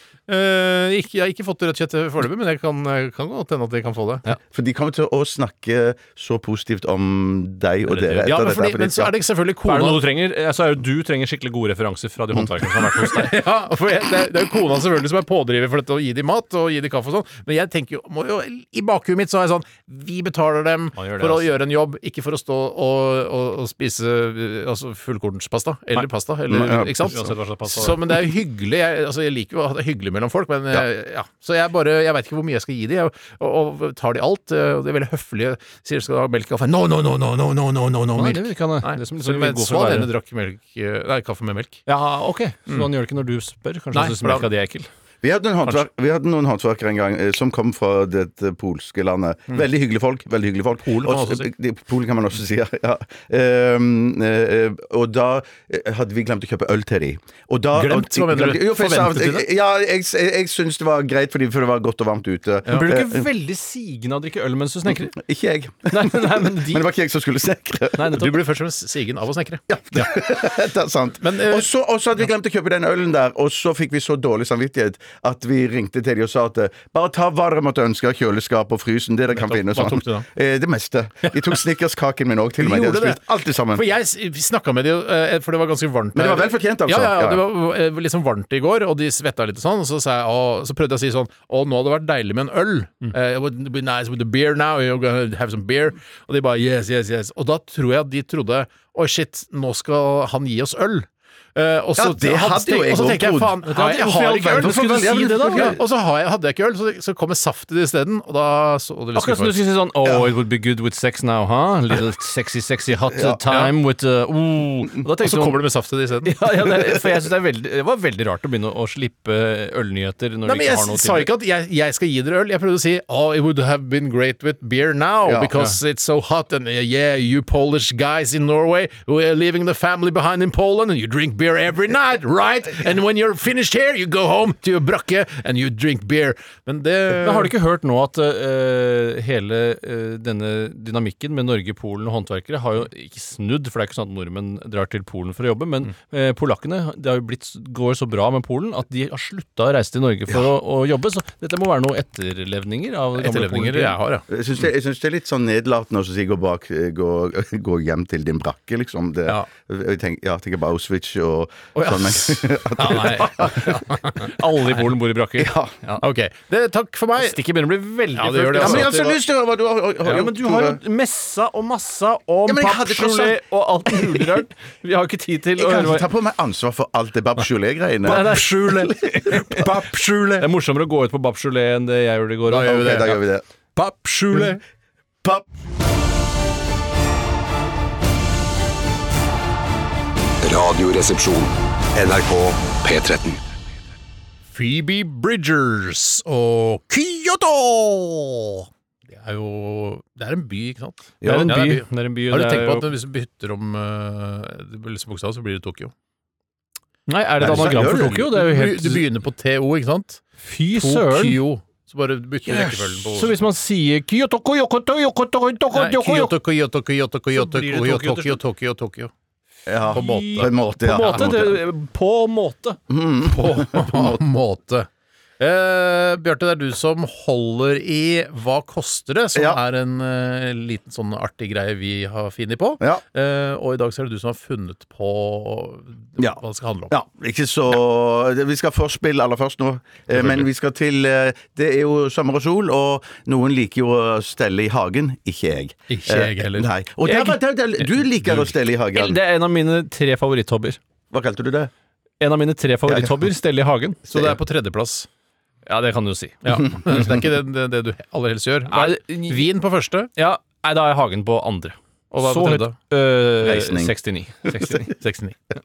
Eh, ikke, jeg har ikke fått rødt kjøtt foreløpig, men jeg kan, jeg kan godt hende at de kan få det. For de kommer til å snakke så positivt om deg og dere etter Ja, men, dette. fordi, fordi- men så er det selvfølgelig Er det kona noe du trenger? Eh, Så er jo du trenger skikkelig gode referanser fra de Mm. håndverkerne som har vært hos deg. Ja, for jeg, det, er, det er jo kona selvfølgelig som er pådriver for dette å gi dem mat og gi dem kaffe og sånn, men jeg tenker jo, må jo I bakhuet mitt så er jeg sånn Vi betaler dem Man gjør det, for å altså. gjøre en jobb, ikke for å stå og, og, og spise eh, altså, fullkornspasta eller pasta. Eller, Nei, Mm, ja, ikke sant? uansett hva slags pasta. Så, men det er jo hyggelig. Jeg, altså, jeg liker jo at det er hyggelig mellom folk, men eh, ja. Så jeg bare Jeg veit ikke hvor mye jeg skal gi dem, og, og, og tar de alt. eh, Og de er veldig høflige. Sier skal du ha melk og kaffe? No, no, no, no, no, no, no, no, no Nei, milk. det vil ikke han, Nei, det som, så liksom, men går for å så være- denne drakk melk, eh, nei, kaffe med melk. Ja, ok. Mm. Så han gjør det ikke når du spør? Kanskje Nei, han syns for da- melka di er ekkel? Vi hadde, noen håndverk, vi hadde noen håndverkere en gang eh, som kom fra dette polske landet. Veldig hyggelige folk. veldig hyggelige folk Mm. Polen kan man også si. Og- de- Polen kan man også si, ja. ja. Ehm, eh, og da eh, hadde vi glemt å kjøpe øl til de. Og da, Glemt? og- Hva mener du? glemte- Jo, for jeg, Forventet du sa- ja, jeg, jeg, jeg syns det var greit, fordi, for det var godt og varmt ute. Men Blir du Eh, ikke veldig sigende av å drikke øl mens du snekrer? ikke jeg. Nei, nei, men de Men det var ikke jeg som skulle snekre. Nei, Du nettopp. blir først og fremst sigen av å snekre. Det er sant. Men, eh, og, så, og så hadde vi glemt å kjøpe den ølen der, og så fikk vi så dårlig samvittighet at vi ringte til de og sa at eh, bare ta hva dere måtte ønske av kjøleskap og frysen, det dere kan Nettopp. finne. og Hva sånn. tok du da? Eh, det meste. De tok snickerskaken min òg, til og med. De Gjorde hadde det? spist alt det sammen. For jeg snakka med de, eh, for det var ganske varmt. Men det var der. vel fortjent, altså. Ja, ja, ja, Ja, det ja. var eh, liksom varmt i går, og de svetta litt og sånn. Og så, sa jeg, å, så prøvde jeg å si sånn Å, nå hadde det vært deilig med en øl. Eh, it would be nice with a beer now. You're gonna have some beer. Og de bare yes, yes, yes. Og da tror jeg at de trodde Oi, shit, nå skal han gi oss øl. Eh, og så, Ja, det hadde jo jeg og så godt tenker jeg trodd. faen, Vet du har hva, jeg, jeg hvorfor i har all ikke verden øl. skulle du si det da? Ja, Og så har jeg, hadde jeg ikke øl, så, så kommer saftet isteden, og da så det liksom litt Akkurat som skuffende du ut. skulle si sånn Oh, it would be good with sex now, huh? Little sexy, sexy hot uh, time with uh, ooh. Og da Og så tenkte jeg sånn- kommer det med saftet isteden. ja, ja, det, for jeg synes det, er veldig, det var veldig rart å begynne å slippe øh, ølnyheter Nei, men når du ikke Jeg har noe sa til. ikke at jeg, jeg skal gi dere øl. Jeg prøvde å si oh, it would have been great with beer now Ja. because it's so hot and uh, yeah, you Polish guys in Norway we're leaving the family behind in Poland and you drink beer every night, right? And when you're finished here, you go home to your brakke and you drink beer. Men det Men har du ikke hørt nå at eh, hele eh, denne dynamikken med Norge, Polen og håndverkere har jo ikke snudd, for det er ikke sånn at nordmenn drar til Polen for å jobbe, men eh, polakkene det har jo blitt, går så bra med Polen at de har slutta å reise til Norge for å, å jobbe. Så dette må være noen etterlevninger av gamle Etterlevninger Polen. jeg har, ja. Jeg syns det, jeg synes det er litt sånn nedlatende å si gå, bak, eh, gå, gå hjem til din brakke, liksom. Det, Ja. Jeg tenker, ja, tenker bare Auschwitz og sånn. Men, at, Ja, nei. Alle i Polen bor i brakker. Ja. Ok. Det, takk for meg. Stikket begynner å bli veldig Ja, det gjør det, fullt, ja, men jeg altså. har så lyst til å høre hva du har, har, har Ja, gjort, men du har Tore. jo messa og massa om Ja, men jeg hadde tross pappgelé alt- og alt mulig rart. Vi har ikke tid til Jeg å kan høre hva ikke ta på meg ansvar for alt det babsjolé-greiene. Nei, det er skjule. Pappskjule. Det er morsommere å gå ut på Babsjolé enn det jeg gjorde i går. Da gjør vi det. Da gjør vi det. Pappskjule. Mm. Papp. Radioresepsjon. NRK P13. Phoebe E Bridgers og Kyoto! Det er jo Det er en by, ikke sant? Det er en Ja, by. det er Det er en by og Har du det tenkt er på jo- at hvis du bytter om uh, lysebokstav, så blir det Tokyo? Nei, er det Nei, et så anagram gjør for det. Tokyo? Det er jo helt Du begynner på TO, ikke sant? Fy søren! Tokyo. Så bare bytter du rekkefølgen på Så hvis man sier Kyoto, Kyoto, Kyoto, Nei, Kyoto, Kyoto Kyoto, Kyoto, Kyoto, Kyoto, blir det Kyoto, Tokyo til Tokyo, Tokyo, Tokyo. Ja. På måte. På en måte, ja. På måte, det, på måte. Mm. På en måte. Eh, Bjarte, det er du som holder i Hva koster det?, som Ja. er en eh, liten sånn artig greie vi har funnet på. Ja. Eh, og i dag så er det du som har funnet på Ja. hva det skal handle om. Ja, ikke så Vi skal først spille aller først nå, eh, men vi skal til eh, Det er jo sommer og sol, og noen liker jo å stelle i hagen. Ikke jeg. Ikke jeg Eh, heller. Nei. Og der, Jeg- var- der, der, du liker å stelle i hagen. Det er en av mine tre favoritthobbyer. Hva kalte du det? En av mine tre favoritthobbyer, stelle i hagen. Så det er på tredjeplass. Ja, det kan du jo si. Ja. så det er ikke det, det, det du aller helst gjør. Nei, Vin på første. Ja, nei, da er hagen på andre. Og hva er på Så tredje? Øh, Reisning. 69. 69. 69.